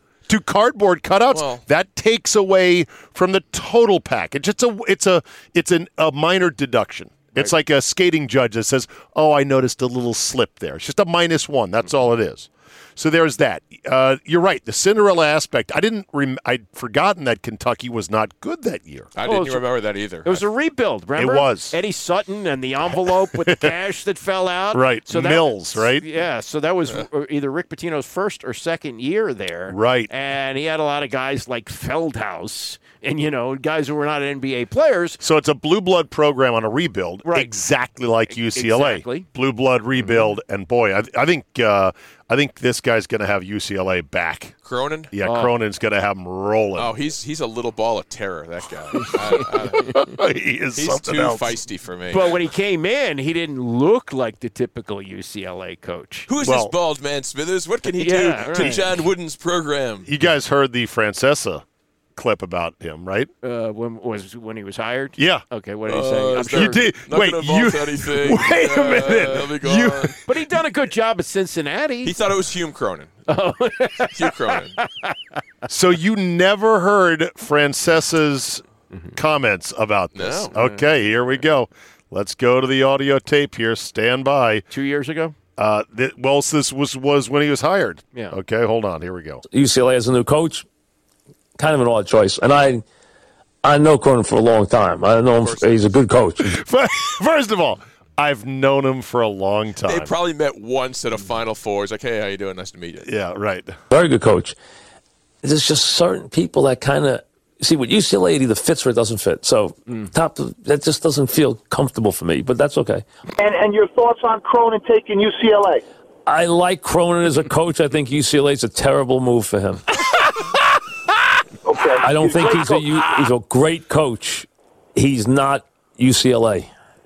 to cardboard cutouts, Well- that takes away from the total package. It's a it's a it's an, a minor deduction. It's like a skating judge that says, "Oh, I noticed a little slip there." It's just a minus one. That's all it is. So there's that. Uh, you're right. The Cinderella aspect. I didn't. Rem- I'd forgotten that Kentucky was not good that year. I Oh, didn't it's- remember that either. It was a rebuild, remember? was. Eddie Sutton and the envelope with the cash that fell out. Right. Mills, right? Yeah. So that was either Rick Pitino's first or second year there. Right. And he had a lot of guys like Feldhouse and, you know, guys who were not NBA players. So it's a blue blood program on a rebuild, Right. E, exactly like UCLA. exactly. Blue blood rebuild, and boy, I, I think uh, I think this guy's going to have UCLA back. Cronin. Yeah, Oh. Cronin's going to have him rolling. Oh, he's he's a little ball of terror. That guy. I, I, he is Uh, he's something too else. feisty for me. But when he came in, he didn't look like the typical UCLA coach. Who is well- this bald man, Smithers? What can he Yeah, do to right. John Wooden's program? You guys heard the Francesa clip about him, right? Uh, when was when he was hired? Yeah. Okay, what did he say? Uh, I'm is sure. You did. Not wait, gonna you. vault anything. Wait a Uh, minute. let me You- go on. But he done a good job at Cincinnati. He thought it was Hume Cronin. Oh. Hume Cronin. So you never heard Francesa's Mm-hmm. comments about this? No. Okay, here we go. Let's go to the audio tape here. Stand by. Two years ago. Uh, th- Wells, this was was when he was hired. Yeah. Okay, hold on. Here we go. UCLA as a new coach, kind of an odd choice. And I, I know Cronin for a long time. I know him. For, he's a good coach. First of all, I've known him for a long They time. probably met once at a Final Four. He's like, hey, how you doing? Nice to meet you. yeah, right. Very good coach. There's just certain people that kind of see what UCLA it either fits or it doesn't fit. So Hmm. top that just doesn't feel comfortable for me. But that's okay. And, and your thoughts on Cronin taking UCLA? I like Cronin as a coach. I think UCLA is a terrible move for him. Okay. I don't think he's a U- he's a great coach. He's not UCLA.